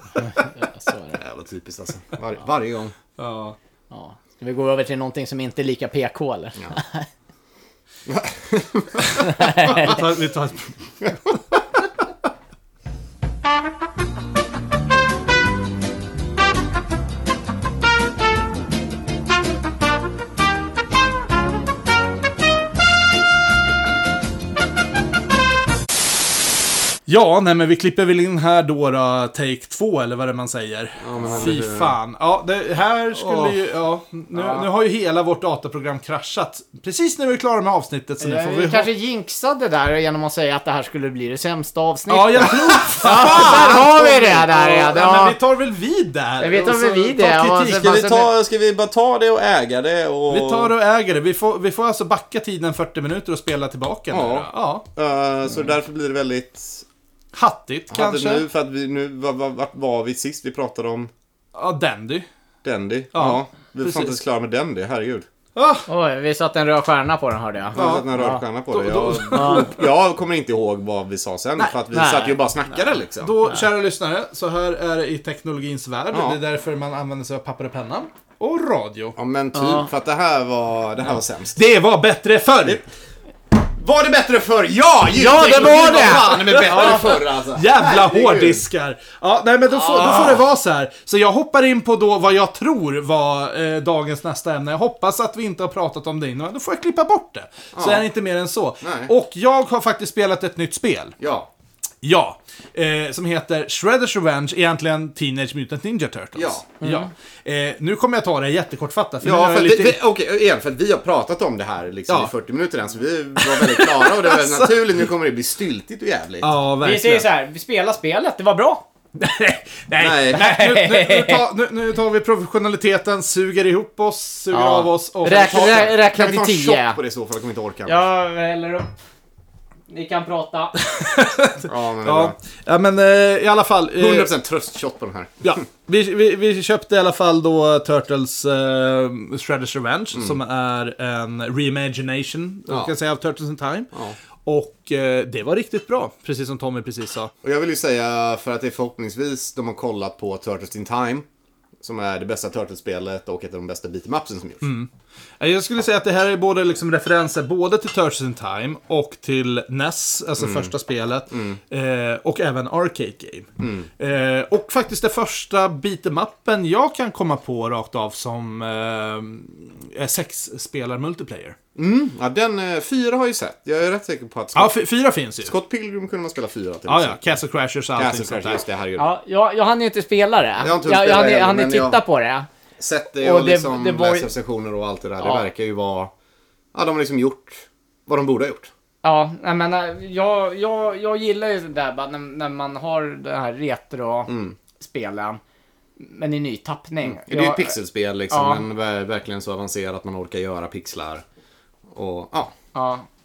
Ja, så är det. Jävla typiskt alltså. Var, varje gång. ja. Ja. Ska vi gå över till någonting som inte är lika PK eller? Vi tar, vi tar ett... Ja, nej men vi klipper väl in här då, då take 2 eller vad det är man säger. men Fy eller hur? fan. Ja, det här skulle Åh. ju, ja, nu, nu har ju hela vårt dataprogram kraschat. Precis när vi är klara med avsnittet så nu får vi... Eh, Vi ha- kanske jinxade där genom att säga att det här skulle bli det sämsta avsnittet. Ja, jag tror där har vi det! Där ja, det men var... vi tar väl vid där. Jag vet och om så vi vid tar det, och kritik. sen- Ska vi ta- bara ta det och äga det och... Alltså, Vi tar och äger det. Vi får, vi får alltså backa tiden 40 minuter och spela tillbaka Ja. nu då. ja. Eh, Mm. så därför blir det väldigt... Hattigt kanske. Nu, för att vi, nu, vart var, var vi sist? Vi pratade om Ja, Dandy. Dendy. Ja, Ja, vi var fan precis. inte ens klara med Dendy, herregud. Ah, Oj, vi satte en röd stjärna på den hörde jag. Jag har satt en Ja. röd stjärna på det. Då- Jag, Ja. jag kommer inte ihåg vad vi sa sen, för att vi nej. satt ju och bara snackade liksom. då, kära lyssnare, så här är det i teknologins värld. Ja. Det är därför man använder sig av papper och penna. Och radio. Ja men typ, Ja. för att det här var, det här var sämst. Det var bättre förr! Var det bättre förr? Ja! Ja, det var ljudteknologi det! fan med bättre förr alltså. Jävla Herregud. Ah. hårddiskar! Ja, nej men då får, då får det vara så här. Så jag hoppar in på då vad jag tror var eh, dagens nästa ämne. Jag hoppas att vi inte har pratat om det innan. Då får jag klippa bort det. Så är det inte mer än så. Ah. Nej. Och jag har faktiskt spelat ett nytt spel. Ja. Ja. Eh, som heter Shredders Revenge, egentligen Teenage Mutant Ninja Turtles. Ja. ja. Eh, nu kommer jag ta det jättekortfattat. För nu Ja, har för jag att lite... vi, vi, okej, igen, för att vi har pratat om det här liksom Ja. Alltså. i 40 minuter än, så vi var väldigt klara och det var väldigt naturligt. Nu kommer det bli styltigt och jävligt. Ja, verkligen. Vi säger så här, vi spelar spelet, det var bra. nej, Nej. Nu, nu, nu, tar, nu, nu tar vi professionaliteten, suger ihop oss, suger Ja. av oss och... Räkna- Kan vi ta- rä- räkna kan vi ta en till shot tio? på det i så fall, jag kommer inte orka. Jag häller upp. Ni kan prata. ja men det Ja, var ja men eh, i alla fall. eh, 100% tröstshot på den här. Ja, vi, vi, vi köpte i alla fall då Turtles eh, Shredder's Revenge som är en reimagination Mm. Ja. ja. kan säga, av Turtles in Time. Ja. Och eh, det var riktigt bra, precis som Tommy precis sa. Och jag vill ju säga, för att det är förhoppningsvis de har kollat på Turtles in Time, som är det bästa Turtles-spelet och ett av de bästa beatmapsen som gjorts. Eh, Jag skulle säga att det här är både liksom referenser både till Turtles in Time och till NES, alltså Mm. första spelet. Eh, och även Arcade Game. Mm. Eh, och faktiskt det första beatemappen jag kan komma på rakt av som eh, är sexspelar multiplayer. Ja, den eh, fyra har jag ju sett. Jag är rätt säker på att Scott, Ja, f- fyra finns ju. Scott Pilgrim kunde man spela fyra till. Ja, ja. Castle Crashers och allting Castle sånt Crashers, där. just det, herregud. Ja, jag, jag hann ju inte spela det. har inte hunnit jag, jag spela hann, det jag hann heller, ju men titta jag- på det. Sett det Och och, det- liksom det var ju- läsarsektioner och allt det där. Ja. Det verkar ju vara... Ja, de har liksom gjort vad de borde ha gjort. Ja, jag menar, jag, jag, jag gillar ju det där bara när, när man har det här Mm. retro-spelen. Men i ny tappning. Det är ju Jag- ett pixelspel liksom, Ja. men ver- verkligen så avancerat att man orkar göra pixlar. Och ja, Ja.